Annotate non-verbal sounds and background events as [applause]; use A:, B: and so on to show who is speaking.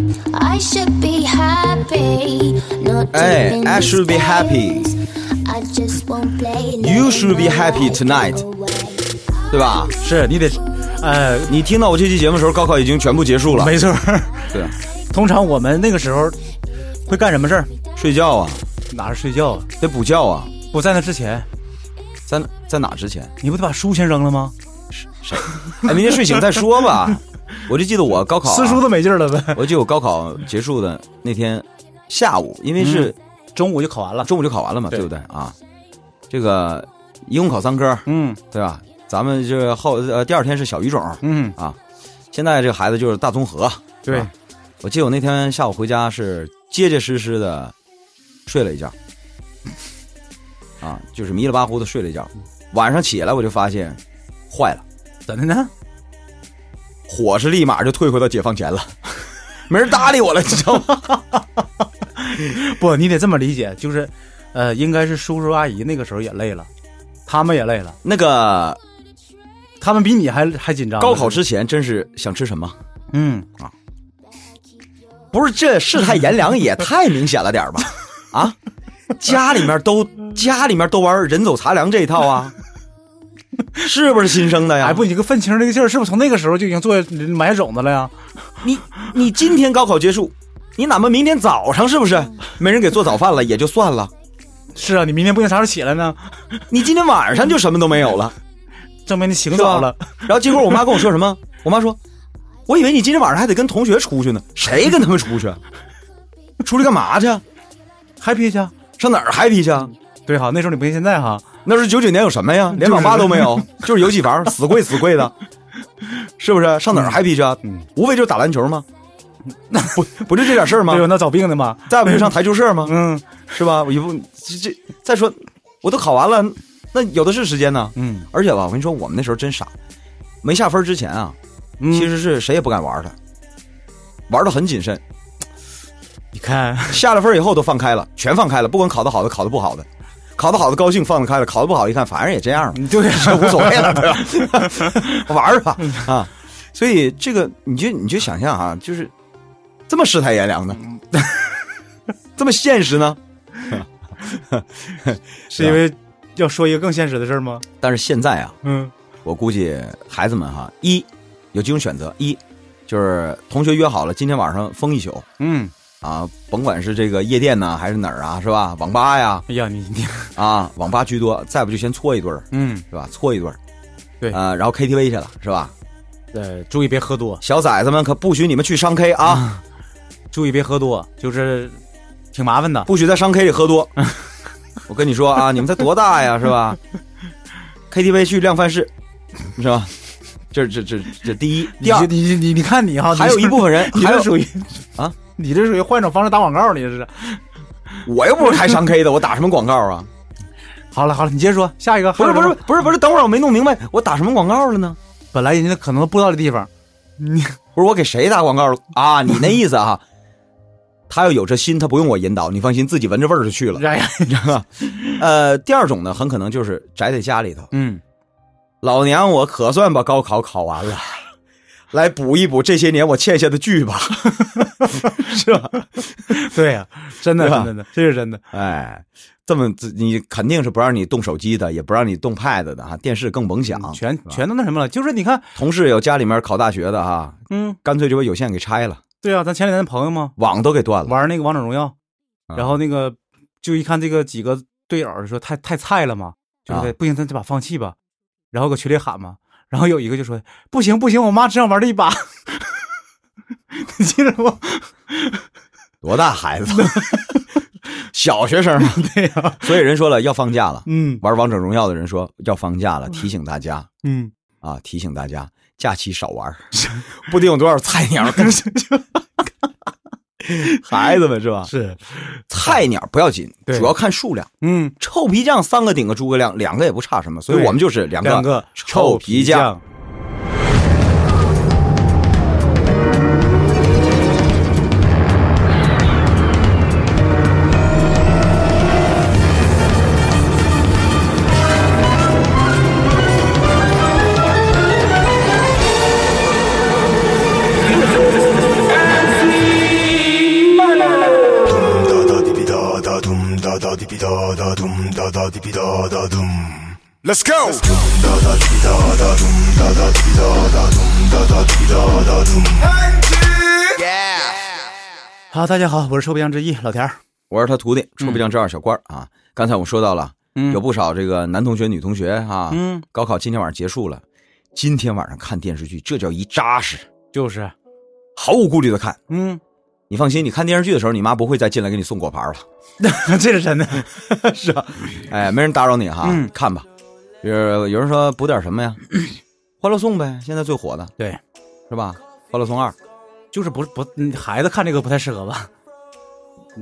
A: I should be happy, not
B: Hey,
A: deep in
B: Eh, I
A: these
B: should be happy.
A: days. I just won't play.
B: You
A: letting
B: should be
A: my
B: happy
A: life
B: tonight.
A: go away.
B: 对吧？
C: 是你得，呃，
B: 你听到我这期节目的时候，高考已经全部结束了。
C: [laughs] 没错儿。
B: 对，
C: 通常我们那个时候会干什么事儿？
B: 睡觉啊，
C: 哪是睡觉啊？
B: 得补觉啊。
C: 不在那之前，
B: 在在哪之前？
C: 你不得把书先扔了吗？
B: 哎，明天睡醒再说
C: [laughs]
B: 吧。我就记得我高考、啊，
C: 撕书都没劲儿了呗。
B: 我记得我高考结束的那天下午，因为是
C: [laughs] 中午就考完了。
B: 中午就考完了嘛，
C: 嗯对
B: 对不对啊？这个一共考三科，
C: 嗯
B: 对吧？咱们这后呃第二天是小语种，
C: 嗯，
B: 现在这个孩子就是大综合。
C: 对，
B: 啊我记得我那天下午回家是结结实实的睡了一觉，啊，就是迷了巴糊的睡了一觉。晚上起来我就发现坏了，
C: 怎的呢？
B: 火是立马就退回到解放前了，没人搭理我了，你知道吗？
C: [laughs]
B: [laughs]
C: 不，你得这么理解，就是，呃，应该是叔叔阿姨那个时候也累了，他们也累了，
B: 那个
C: 他们比你还还紧张。
B: 高考，之前真是想吃什么？
C: 嗯，
B: 不是这世态炎凉也太明显了点儿吧？啊，家里面都家里面都玩人走茶凉这一套啊，是不是亲生的呀？
C: 哎，不，你个愤青这个劲儿，是不是从那个时候就已经做埋下种子了呀？
B: 你你今天高考结束，你哪怕明天早上是不是没人给做早饭了也就算了，
C: 是啊，你明天不定啥时候起来呢，
B: 你今天晚上就什么都没有了，
C: 证明你醒
B: 是
C: 早
B: 吧？
C: 了。
B: 然后结果我妈跟我说什么？我妈说，我以为你今天晚上还得跟同学出去呢，谁跟他们出去？出去干嘛去？
C: happy 去啊。
B: 上哪儿 happy 去啊？
C: 对哈，那时候你不像现在哈，
B: 那是九九年有什么呀？连网吧都没有，就是游戏房，死贵死贵的，是不是？上哪儿 happy 去啊？
C: 嗯
B: 无非就是打篮球吗？ [laughs] 不不就这点事儿吗
C: 对？吧？那找病的嘛，
B: 再不就上台球社吗？
C: 嗯
B: 是吧？我一不这这再说，我都考完了，那有的是时间呢。
C: 嗯，
B: 而且吧，我跟你说，我们那时候真傻，没下分之前啊，
C: 嗯
B: 其实是谁也不敢玩的，玩的很谨慎。
C: 你 [laughs] 看，
B: 下了分以后都放开了，全放开了，不管考得好的，考得不好的，考得好的高兴放得开了，考得不好一看，反正也这样嘛，
C: 嗯对啊呀，
B: 无所谓了，对吧？ [laughs] 玩儿吧啊！所以这个你就你就想象啊，就是这么世态炎凉呢，这么现实呢，
C: [laughs]
B: [laughs]
C: 是啊因为要说一个更现实的事儿吗？
B: 但是现在啊，
C: 嗯
B: 我估计孩子们哈，一有几种选择：一就是同学约好了今天晚上疯一宿
C: 嗯，
B: 啊，甭管是这个夜店呐、还是哪儿啊，是吧？网吧呀，
C: 哎呀，你你
B: 啊，网吧居多，再不就先搓一顿儿，
C: 嗯，
B: 是吧？搓一顿儿，
C: 对
B: 啊，然后 KTV 去了，是吧？
C: 呃，注意别喝多，
B: 小崽子们可不许你们去商 K
C: 嗯
B: 啊，
C: 注意别喝多，就是挺麻烦的。
B: 不许在商 K 里喝
C: [laughs]
B: 多。我跟你说啊，你们才多大呀，是吧？KTV 去量贩式，是吧？这这这这第一，第二，
C: 你你你你看你 [laughs] 哈，
B: 还有一部分人，
C: 你
B: 还
C: 这
B: 有
C: 属 [laughs] 于
B: 啊，
C: 你这属于换种方式打广告，你这是。
B: 我又不是开商 K 的，我打什么广告
C: [laughs]
B: 啊？
C: 好了好了，你接着说下一个。
B: 不是
C: 还
B: 不
C: 有什
B: 是
C: 么，
B: 不是不是，等会儿我没弄明白，我打什么广告了呢？
C: 本来人家可能都不知道的地方，
B: 不是我给谁打广告了啊？你那意思啊？他要有这心，他不用我引导，你放心，自己闻着味儿就去了。
C: [laughs] 哎呀，
B: [laughs] 呃，第二种呢，很可能就是宅在家里头，
C: 嗯，
B: 老娘我可算把高考考完了， [laughs] 来补一补这些年我欠下的剧吧， [laughs] 是吧？
C: [laughs] 对呀，真的
B: 对吧
C: 真的，这是真的。
B: 哎，这么你肯定是不让你动手机的，也不让你动 pad 的啊，电视更甭想。
C: 全全都那什么了，嗯就是你看，
B: 同事有家里面考大学的啊，
C: 嗯，
B: 干脆就把有线给拆了，
C: 对啊，咱前两天朋友嘛，
B: 网都给断了。
C: 玩那个王者荣耀，
B: 啊
C: 然后那个就一看这个几个队友儿说太太菜了嘛，就是
B: 啊
C: 得不行，咱这把放弃吧，然后搁群里喊嘛，然后有一个就说不行不行，我妈只想玩这一把，你记着不？
B: 多大孩子？ [laughs] 小学生啊！
C: 对哎呀、
B: 所以人说了要放假了，
C: 嗯
B: 玩王者荣耀的人说要放假了，提醒大家
C: 嗯，
B: 啊，提醒大家假期少玩儿， [laughs] 不定有多少菜鸟
C: [laughs]
B: 跟孩子们是吧？
C: 是，
B: 菜鸟不要紧，
C: 对
B: 主要看数量。
C: 嗯，
B: 臭皮匠三个顶个诸葛亮，两个也不差什么，所以
C: 对
B: 我们就是两个
C: 两个
B: 臭皮匠。，
D: Let's go. Yeah.
C: 好，大家好，我是臭皮匠之一老田儿。
B: 我是他徒弟，臭皮匠这二小官儿啊。刚才我们说到了，
C: 嗯
B: 有不少这个男同学、女同学哈、
C: 嗯，
B: 高考今天晚上结束了，今天晚上看电视剧，这叫一扎实，
C: 就是，
B: 毫无顾虑的看。
C: 嗯，
B: 你放心，你看电视剧的时候，你妈不会再进来给你送果盘了，
C: [laughs] 这是 [laughs] 真的，是吧？
B: 哎，没人打扰你哈。
C: 嗯
B: 看吧。有有人说补点什么
C: [coughs]
B: 呀？欢乐颂呗，现在最火的
C: 对，
B: 是吧？欢乐颂二，
C: 就是不不，嗯孩子看这个不太适合吧？